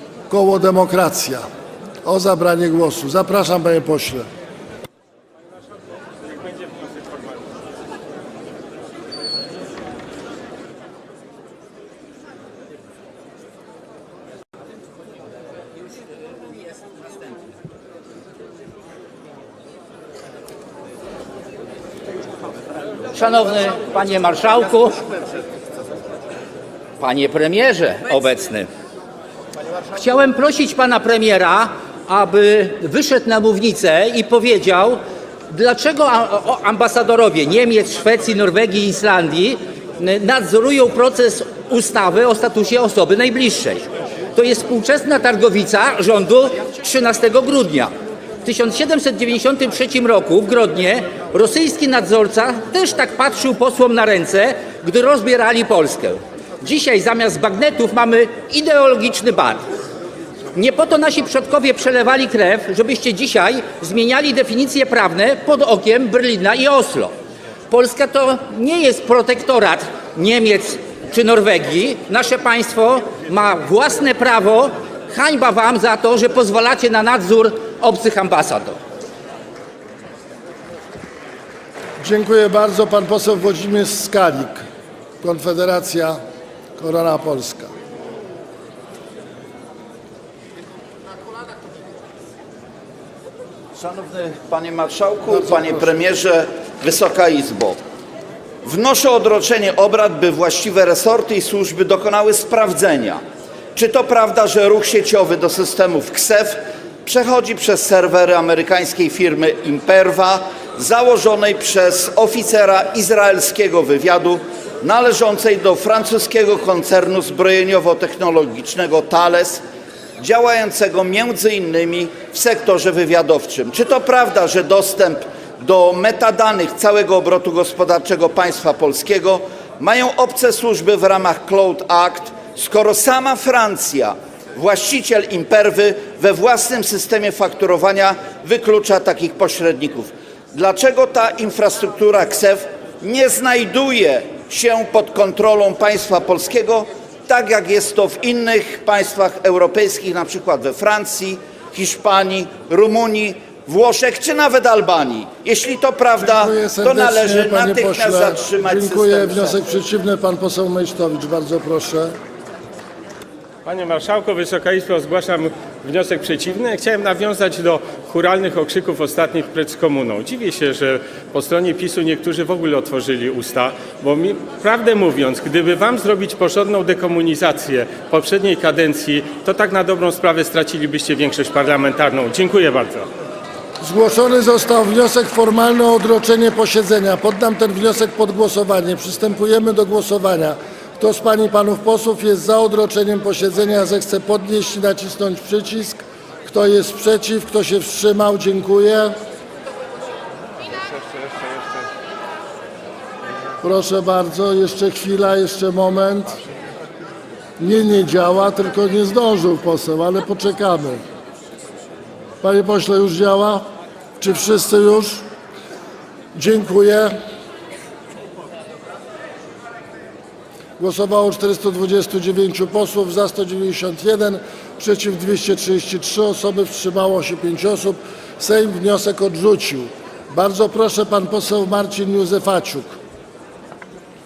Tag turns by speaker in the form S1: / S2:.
S1: koło Demokracja, o zabranie głosu. Zapraszam, panie pośle.
S2: Szanowny Panie Marszałku, Panie Premierze obecny, chciałem prosić Pana Premiera, aby wyszedł na mównicę i powiedział, dlaczego ambasadorowie Niemiec, Szwecji, Norwegii i Islandii nadzorują proces ustawy o statusie osoby najbliższej. To jest współczesna targowica rządu 13 grudnia. W 1793 roku w Grodnie rosyjski nadzorca też tak patrzył posłom na ręce, gdy rozbierali Polskę. Dzisiaj zamiast bagnetów mamy ideologiczny bar. Nie po to nasi przodkowie przelewali krew, żebyście dzisiaj zmieniali definicje prawne pod okiem Berlina i Oslo. Polska to nie jest protektorat Niemiec czy Norwegii. Nasze państwo ma własne prawo. Hańba wam za to, że pozwalacie na nadzór obcych ambasador.
S1: Dziękuję bardzo. Pan poseł Włodzimierz Skalik, Konfederacja Korona Polska.
S3: Szanowny Panie Marszałku, Panie Premierze, Wysoka Izbo. Wnoszę o odroczenie obrad, by właściwe resorty i służby dokonały sprawdzenia, czy to prawda, że ruch sieciowy do systemów KSEF przechodzi przez serwery amerykańskiej firmy Imperva, założonej przez oficera izraelskiego wywiadu należącej do francuskiego koncernu zbrojeniowo-technologicznego Thales, działającego innymi w sektorze wywiadowczym. Czy to prawda, że dostęp do metadanych całego obrotu gospodarczego państwa polskiego mają obce służby w ramach Cloud Act, skoro sama Francja, właściciel Imperwy, we własnym systemie fakturowania wyklucza takich pośredników? Dlaczego ta infrastruktura KSEF nie znajduje się pod kontrolą państwa polskiego, tak jak jest to w innych państwach europejskich, na przykład we Francji, Hiszpanii, Rumunii, Włoszech czy nawet Albanii. Jeśli to prawda, to należy natychmiast zatrzymać
S1: Dziękuję.
S3: system.
S1: Wniosek przeciwny, pan poseł Mejsztowicz. Bardzo proszę.
S4: Panie Marszałku, Wysoka Izbo, zgłaszam wniosek przeciwny. Chciałem nawiązać do churalnych okrzyków ostatnich przed komuną. Dziwię się, że po stronie PiSu niektórzy w ogóle otworzyli usta, bo mi, prawdę mówiąc, gdyby wam zrobić porządną dekomunizację poprzedniej kadencji, to tak na dobrą sprawę stracilibyście większość parlamentarną. Dziękuję bardzo.
S1: Zgłoszony został wniosek formalny o odroczenie posiedzenia. Poddam ten wniosek pod głosowanie. Przystępujemy do głosowania. Kto z pań i panów posłów jest za odroczeniem posiedzenia, zechce podnieść i nacisnąć przycisk. Kto jest przeciw, kto się wstrzymał, dziękuję. Proszę bardzo, jeszcze chwila, jeszcze moment. Nie, nie działa, tylko nie zdążył poseł, ale poczekamy. Panie pośle, już działa? Czy wszyscy już? Dziękuję. Głosowało 429 posłów, za 191, przeciw 233 osoby, wstrzymało się 5 osób. Sejm wniosek odrzucił. Bardzo proszę, pan poseł Marcin Józefaciuk.